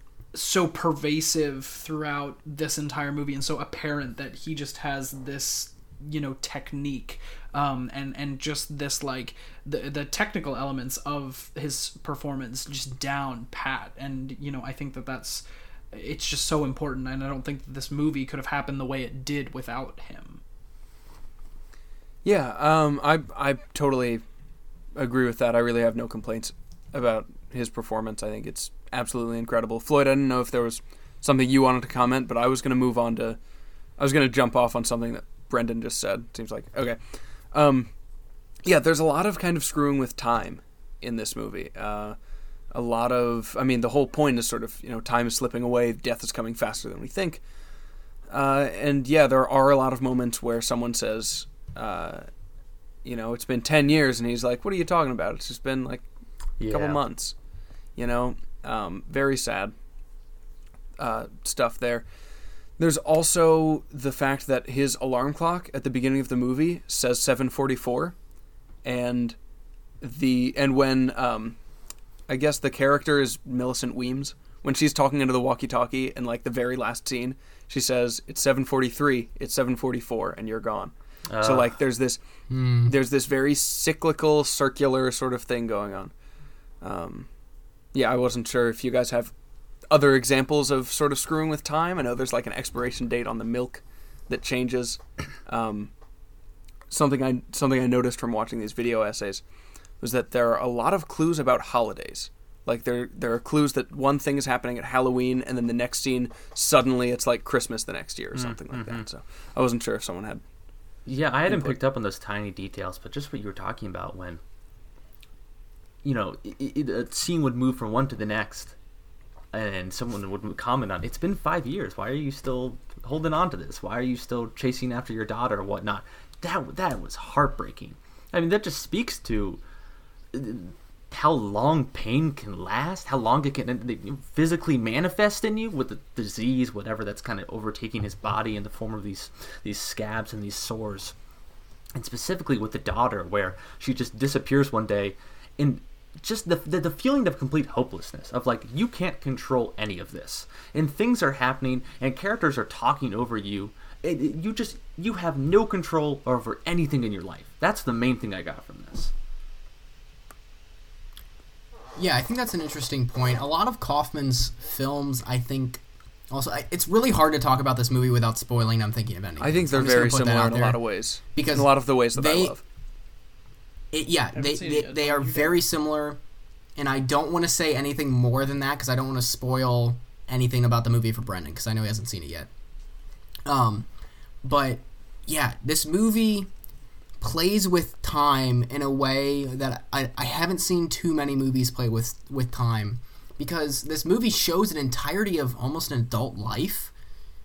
so pervasive throughout this entire movie and so apparent that he just has this you know technique um and and just this like the the technical elements of his performance just down pat and you know i think that that's it's just so important and i don't think that this movie could have happened the way it did without him Yeah, um, I I totally agree with that. I really have no complaints about his performance. I think it's absolutely incredible. Floyd, I didn't know if there was something you wanted to comment, but I was going to move on to. I was going to jump off on something that Brendan just said. Seems like okay. Um, yeah, there's a lot of kind of screwing with time in this movie. Uh, a lot of, I mean, the whole point is sort of, you know, time is slipping away, death is coming faster than we think. Uh, and yeah, there are a lot of moments where someone says, uh, you know, it's been 10 years, and he's like, what are you talking about? It's just been like a couple months. You know, um, very sad uh, stuff there. There's also the fact that his alarm clock at the beginning of the movie says 7:44, and the and when um, I guess the character is Millicent Weems when she's talking into the walkie-talkie in like the very last scene, she says it's 7:43, it's 7:44, and you're gone. so like there's this Hmm. there's this very cyclical, circular sort of thing going on. Um, yeah, I wasn't sure if you guys have other examples of sort of screwing with time. I know there's like an expiration date on the milk that changes. Um, something I something I noticed from watching these video essays was that there are a lot of clues about holidays. Like there there are clues that one thing is happening at Halloween, and then the next scene suddenly it's like Christmas the next year or something like that. So I wasn't sure if someone had. Yeah, I hadn't input. picked up on those tiny details, but just what you were talking about when, you know, i it, a scene would move from one to the next, and someone would comment on, "It's been five years. Why are you still holding on to this? Why are you still chasing after your daughter or whatnot?" That that was heartbreaking. I mean, that just speaks to uh, how long pain can last, how long it can physically manifest in you with the disease, whatever that's kind of overtaking his body in the form of these these scabs and these sores, and specifically with the daughter, where she just disappears one day, and just the, the the feeling of complete hopelessness of like you can't control any of this, and things are happening, and characters are talking over you. It, it- you just you have no control over anything in your life. That's the main thing I got from this. Yeah, I think that's an interesting point. A lot of Kaufman's films, I think, also I, it's really hard to talk about this movie without spoiling. I'm thinking of anything. I think they're I'm just gonna very similar out in a lot of ways. Because in a lot of the ways that I they- love. It, yeah, they they, they are very similar, and I don't want to say anything more than that because I don't want to spoil anything about the movie for Brendan because I know he hasn't seen it yet. Um, but yeah, this movie plays with time in a way that I, I haven't seen too many movies play with with time because this movie shows an entirety of almost an adult life